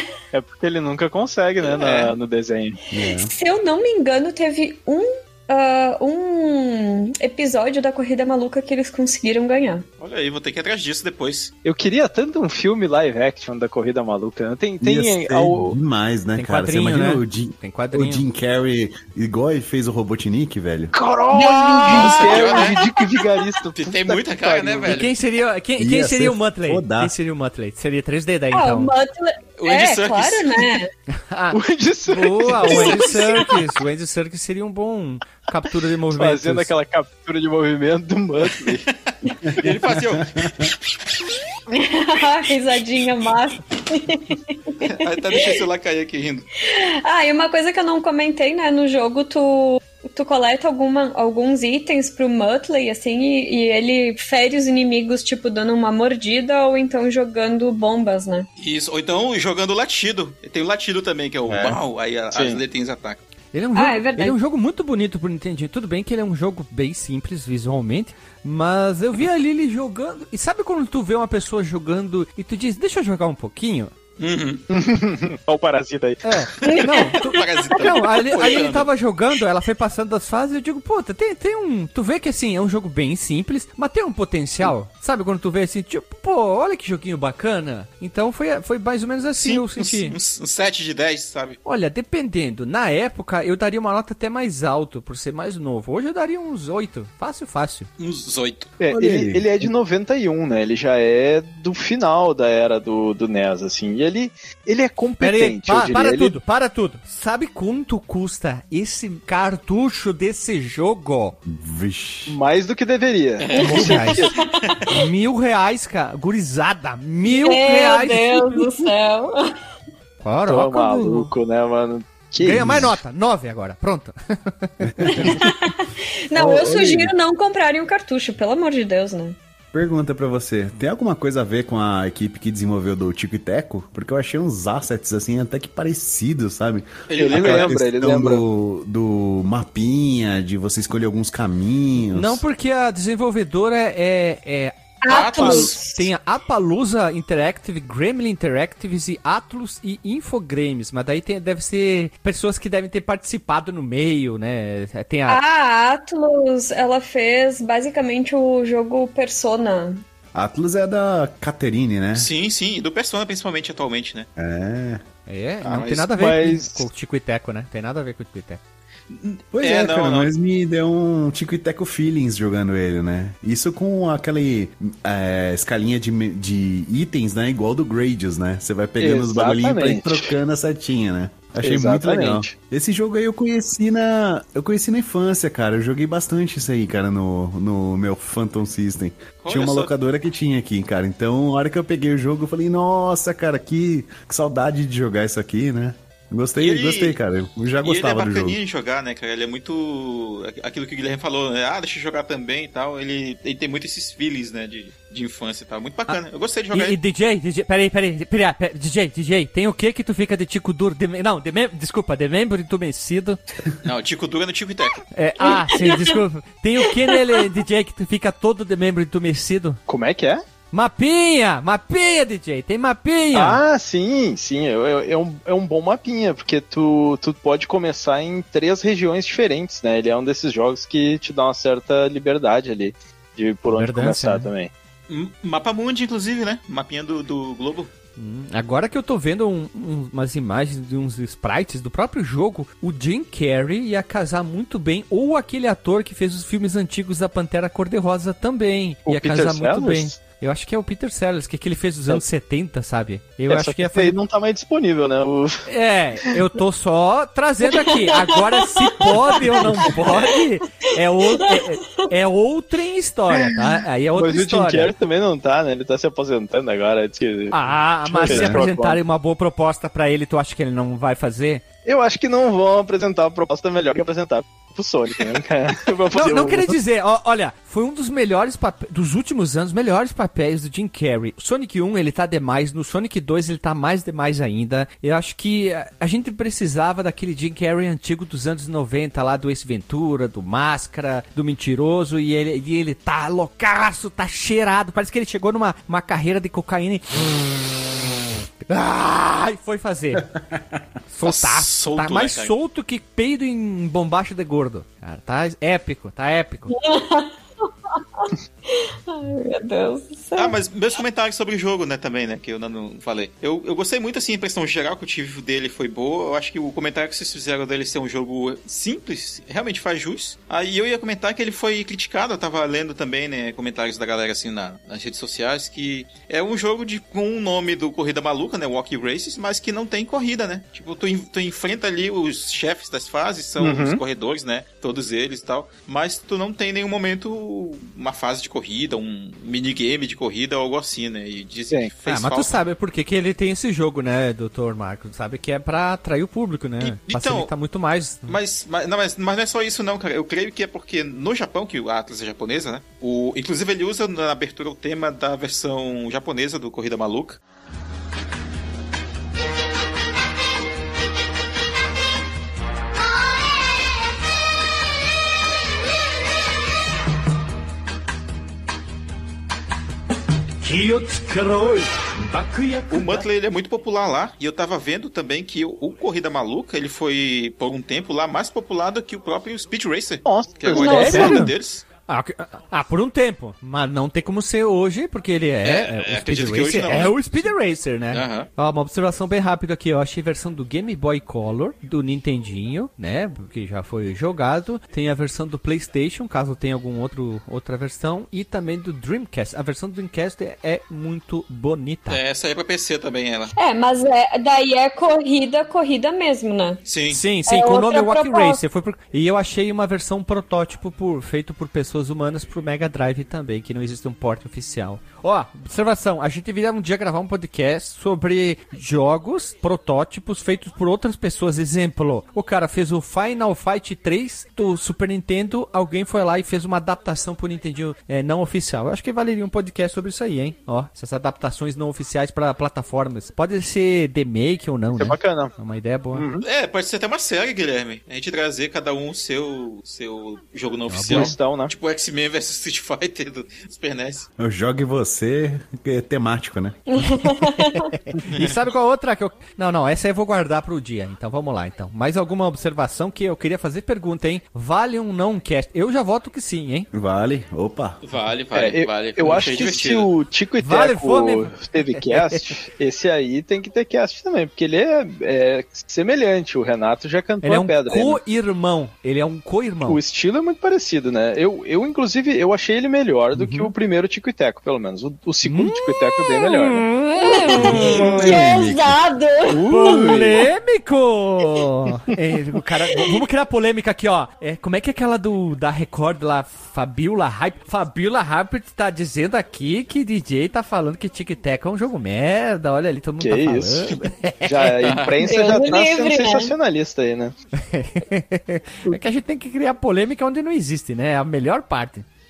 É porque ele nunca consegue, né, É. no desenho. É. Se eu não me engano, teve um, ah, um episódio da Corrida Maluca que eles conseguiram ganhar. Olha aí, vou ter que ir atrás disso depois. Eu queria tanto um filme live action da Corrida Maluca. né? Tem, Ia tem ser ao- demais, né, Tem cara? Você imagina né? o, Jim, tem o quadrinho. Jim Carrey igual ele fez o Robotnik, velho? Caralho, Jim Carrey, vigarista. Tem muita cara, né, velho? E quem seria, quem, quem seria ser o Muttley? Quem seria o Muttley? Seria 3D daí, Ah, o então. Muttley. O Andy É, Serkis. claro, né? Ah, O Andy Serkis boa, o Andy Serkis. O Andy Serkis seria um bom captura de movimentos. fazendo aquela captura de movimento do Muttley. E ele fazia. o- Risadinha massa. Até deixei o celular cair aqui rindo. Ah, e uma coisa que eu não comentei, né? No jogo, tu, tu coleta alguma, alguns itens pro Muttley, assim, e, e ele fere os inimigos, tipo, dando uma mordida ou então jogando bombas, né? Isso. Ou então jogando latido. Tem o latido também, que é o É. pau, aí a- as letrinhas atacam. Ele é, um Ah, jogo, é verdade. ele é um jogo muito bonito pro Nintendinho. Tudo bem que ele é um jogo bem simples visualmente, mas eu vi a Lily jogando. E sabe quando tu vê uma pessoa jogando e tu diz, deixa eu jogar um pouquinho? Uhum. Olha o parasita aí. É. Não, tu. Não, ali, ali ele tava jogando, ela foi passando das fases eu digo, puta, tem, tem um. Tu vê que assim, é um jogo bem simples, mas tem um potencial. Sabe quando tu vê assim, tipo, pô, olha que joguinho bacana. Então foi, foi mais ou menos assim Sim, eu senti. uns, uns 7 de 10, sabe? Olha, dependendo. Na época eu daria uma nota até mais alta, por ser mais novo. Hoje eu daria uns 8. Fácil, fácil. Uns 8. É, ele, ele é de 91, né? Ele já é do final da era do, do NES, assim. E ele, ele é aí, competente, eu pa- diria. para Ele- tudo, para tudo. Sabe quanto custa esse cartucho desse jogo? Vixe. Mais do que deveria. Mil reais. Mil reais, cara. Gurizada, mil Meu reais. Deus do céu. Tô Caraca, maluco, né, mano? Que Ganha isso? mais nota, 9 agora, pronto. Não, eu sugiro não comprarem o cartucho, pelo amor de Deus, né? Pergunta pra você, tem alguma coisa a ver com a equipe que desenvolveu do Tico e Teco? Porque eu achei uns assets assim até que parecidos, sabe? Ele Aquela lembra, ele lembra. Do, do mapinha, de você escolher alguns caminhos. Não porque a desenvolvedora é, é Atlus. tem a Apalusa Interactive, Gremlin Interactives e Atlus e Infogrames, mas daí tem- deve ser pessoas que devem ter participado no meio, né? Tem a A Atlus, ela fez basicamente o jogo Persona. Atlas é da Caterine, né? Sim, sim. E do Persona, principalmente atualmente, né? É. É, Ah, não mas- tem nada a ver mas- com, com o Tico e Teco, né? Tem nada a ver com o Tico e Teco. Pois É, é, não, cara, não. mas me deu um Tico e Teco feelings jogando ele, né? Isso com aquele é, escalinha de, de itens, né? Igual do Gradius, né? Você vai pegando os bagulhinhos pra ir Exatamente. trocando a setinha, né? Achei muito Exatamente. legal. Esse jogo aí eu conheci na. Eu conheci na infância, cara. Eu joguei bastante isso aí, cara, no, no meu Phantom System. Olha tinha uma só. locadora que tinha aqui, cara. Então, a hora que eu peguei o jogo, eu falei, nossa, cara, que, que saudade de jogar isso aqui, né? Gostei, E ele- gostei, cara. Eu já e ele é gostava do jogo. bacaninha de jogar, né, cara? Ele é muito. Aquilo que o Guilherme falou, né? Ah, deixa eu jogar também e tal. Ele, ele tem muito esses feelings, né? De, de infância e tal. Muito bacana. eu gostei de jogar E, e ele. DJ, DJ, peraí, peraí, peraí, peraí, DJ, DJ, tem o que que tu fica de tico duro, de, não, de, mem- desculpa, de membro entumecido, Não, Tico Dura no Tico e Teco. é, ah, sim, desculpa, tem o que nele, DJ, que tu fica todo de membro entumecido? Como é que é? Mapinha, mapinha, DJ, tem mapinha. Ah, sim, sim. É, é- é um, é um bom mapinha, porque tu, tu pode começar em três regiões diferentes, né? Ele é um desses jogos que te dá uma certa liberdade ali de por onde Liberdância, começar né? também. M- Mapa Mundi, inclusive, né? Mapinha do, do Globo. Hum, Agora que eu tô vendo um- um- umas imagens de uns sprites do próprio jogo, o Jim Carrey ia casar muito bem, ou aquele ator que fez os filmes antigos da Pantera Cor-de-Rosa também, O ia Peter casar muito Sellers? bem. Eu acho que é o Peter Sellers, que, que ele fez dos anos 70, sabe? Eu É, acho que esse aí fazer... não tá mais disponível, né? O- É, eu tô só trazendo aqui. Agora, se pode ou não pode, é, o, é, é outra história, tá? Aí é outra Mas o Jim história. Carrey também não tá, né? Ele tá se aposentando agora. Que... Ah, mas se É. apresentarem uma boa proposta pra ele, tu acha que ele não vai fazer? Eu acho que não vão apresentar uma proposta melhor que apresentar pro Sonic, né? Não, não queria dizer, ó, olha, foi um dos melhores papéis, dos últimos anos, melhores papéis do Jim Carrey. O Sonic 1 ele tá demais, no Sonic 2 ele tá mais demais ainda. Eu acho que a, a gente precisava daquele Jim Carrey antigo dos anos 90, lá do Ace Ventura, do Máscara, do Mentiroso, e ele, e ele tá loucaço, tá cheirado, parece que ele chegou numa uma carreira de cocaína e... Ah, e foi fazer. Soltaço. solto, tá né, mais cara? solto que peido em bombacha de gordo. Cara, tá épico, tá épico. Ai, meu Deus do céu. Ah, mas meus comentários sobre o jogo, né, também, né, que eu não falei. Eu, eu gostei muito, assim, a impressão geral que eu tive dele foi boa. Eu acho que o comentário que vocês fizeram dele ser um jogo simples, realmente faz jus. Aí eu ia comentar que ele foi criticado, eu tava lendo também, né, comentários da galera, assim, na- nas redes sociais, que é um jogo de, com o nome do Corrida Maluca, né, Walking Races, mas que não tem corrida, né. Tipo, tu, tu enfrenta ali os chefes das fases, são Uhum. os corredores, né, todos eles e tal, mas tu não tem em nenhum momento uma fase de corrida, um minigame de corrida ou algo assim, né? E dizem Sim. que fez ah, mas falta. tu sabe por que, que ele tem esse jogo, né, doutor Marco? Tu sabe que é pra atrair o público, né? E- então- Facilita muito mais. Mas, mas, não, mas, mas não é só isso não, cara. Eu creio que é porque no Japão, que a Atlas é japonesa, né? O, inclusive ele usa na abertura o tema da versão japonesa do Corrida Maluca. O Muttley ele é muito popular lá e eu tava vendo também que o, Corrida Maluca ele foi por um tempo lá mais popular do que o próprio Speed Racer, Nossa, que é é Sério? deles. Ah, ah, por um tempo. Mas não tem como ser hoje, porque ele é. É, é, é, o Speed Racer não, é né? o Speed Racer, né? Ó, uma observação bem rápida aqui. Eu achei a versão do Game Boy Color, do Nintendinho, né? Que já foi jogado. Tem a versão do PlayStation, caso tenha algum outro outra versão. E também do Dreamcast. A versão do Dreamcast é, é muito bonita. É, essa aí é pra PC também, ela. É, mas é, daí é corrida, corrida mesmo, né? Sim. Sim, sim, É com o nome Walking proposta. Racer. Foi por- E eu achei uma versão protótipo por... feito por pessoas humanas pro Mega Drive também, que não existe um porte oficial. Ó, observação, a gente deveria um dia gravar um podcast sobre jogos, protótipos feitos por outras pessoas. Exemplo, o cara fez o Final Fight 3 do Super Nintendo, alguém foi lá e fez uma adaptação pro Nintendo é, não oficial. Eu acho que valeria um podcast sobre isso aí, hein? Ó, essas adaptações não oficiais para plataformas. Pode ser The Make ou não, Isso é né? bacana. É uma ideia boa. É, pode ser até uma série, Guilherme. A gente trazer cada um o seu, seu jogo não oficial. Questão, né? Tipo X-Men vs Street Fighter do Super NES. Eu jogo em você, que é temático, né? E sabe qual outra que eu. Não, não, essa aí eu vou guardar pro dia. Então vamos lá, então. Mais alguma observação que eu queria fazer pergunta, hein? Vale um não cast? Eu já voto que sim, hein? Vale. Opa. Vale, vale, É, eu, vale. eu acho que divertido. se o Tico e Vale Teco fome. teve cast, esse aí tem que ter cast também, porque ele é, é semelhante. O Renato já cantou Ele é a um pedra. co-irmão. Ele é um co-irmão. O estilo é muito parecido, né? Eu, eu inclusive, eu achei ele melhor do Uhum. que o primeiro Tico e Teco, pelo menos. O, o segundo Tico e Teco é bem melhor, né? Hum. Que ousado! Polêmico! É, o cara, vamos criar polêmica aqui, ó. É, como é que é aquela do da Record lá, Fabiola Hype? Fabiola Hype tá dizendo aqui que DJ tá falando que Tic Tac é um jogo merda. Olha ali, todo mundo Que tá isso. falando. Já, a imprensa já tá livre, sendo né? sensacionalista aí, né? é que a gente tem que criar polêmica onde não existe, né? A melhor parte.